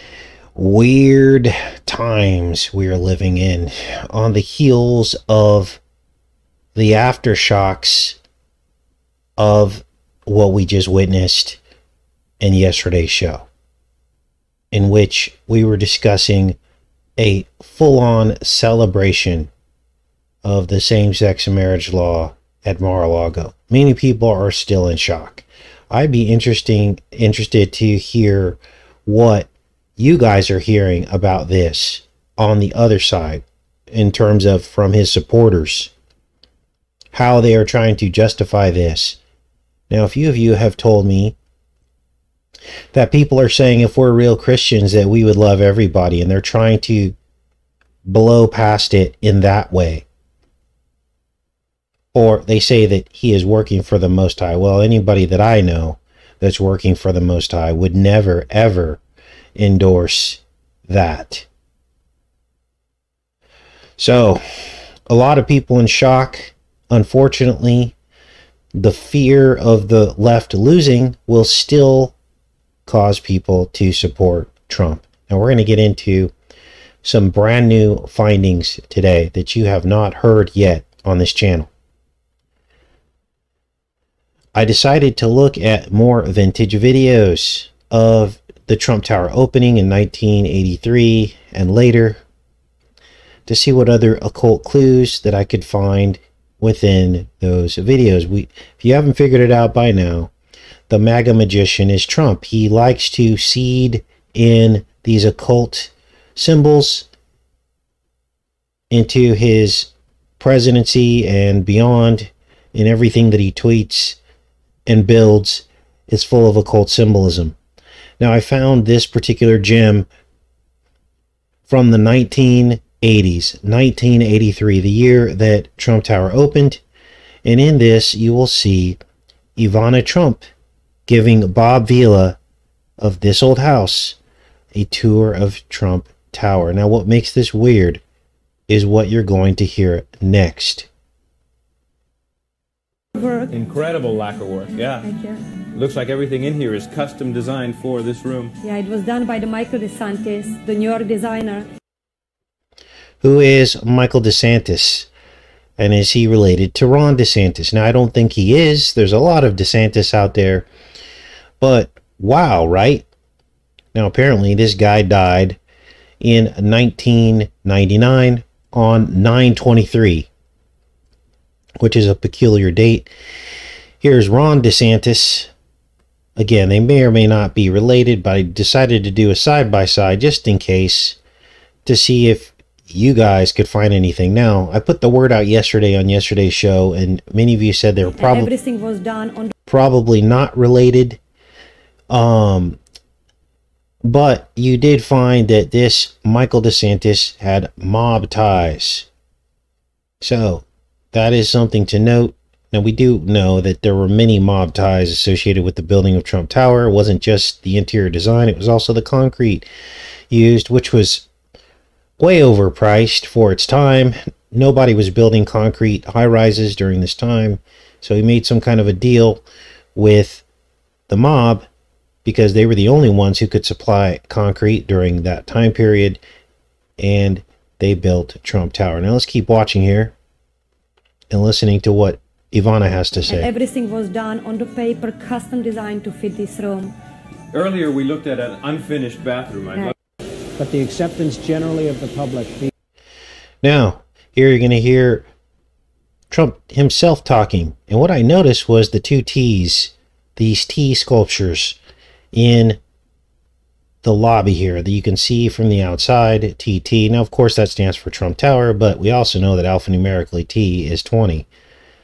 Weird times we are living in on the heels of the aftershocks of what we just witnessed in yesterday's show, in which we were discussing a full on celebration of the same sex marriage law at Mar a Lago. Many people are still in shock. I'd be interesting interested to hear what you guys are hearing about this on the other side in terms of from his supporters how they are trying to justify this. Now, a few of you have told me that people are saying if we're real Christians that we would love everybody and they're trying to blow past it in that way or they say that he is working for the Most High. Well, anybody that I know that's working for the Most High would never, ever endorse that. So, a lot of people in shock. Unfortunately, the fear of the left losing will still cause people to support Trump. Now, we're going to get into some brand new findings today that you have not heard yet on this channel. I decided to look at more vintage videos of the Trump Tower opening in 1983 and later to see what other occult clues that I could find within those videos. We, if you haven't figured it out by now, the MAGA magician is Trump. He likes to seed in these occult symbols into his presidency and beyond in everything that he tweets and builds is full of occult symbolism. Now, I found this particular gem from the 1980s, 1983, the year that Trump Tower opened. And in this, you will see Ivana Trump giving Bob Vila of this old house a tour of Trump Tower. Now, what makes this weird is what you're going to hear next. Work. Incredible lacquer work, yeah. Thank you. Looks like everything in here is custom designed for this room. Yeah, it was done by the Michael DeSantis, the New York designer. Who is Michael DeSantis? And is he related to Ron DeSantis? Now, I don't think he is. There's a lot of DeSantis out there. But wow, right? Now, apparently, this guy died in 1999 on 923 which is a peculiar date. Here's Ron DeSantis. Again, they may or may not be related, but I decided to do a side by side just in case to see if you guys could find anything. Now, I put the word out yesterday on yesterday's show, and many of you said they were probably Everything was done on probably not related. Um, but you did find that this Michael DeSantis had mob ties. So that is something to note. Now, we do know that there were many mob ties associated with the building of Trump Tower. It wasn't just the interior design, it was also the concrete used, which was way overpriced for its time. Nobody was building concrete high rises during this time. So he made some kind of a deal with the mob because they were the only ones who could supply concrete during that time period. And they built Trump Tower. Now let's keep watching here and listening to what Ivana has to and say. everything was done on the paper, custom designed to fit this room. Earlier, we looked at an unfinished bathroom. I'd Right. love but the acceptance generally of the public. Now, here you're going to hear Trump himself talking. And what I noticed was the two T's, these T sculptures in the lobby here that you can see from the outside, TT. Now, of course, that stands for Trump Tower, but we also know that alphanumerically T is 20.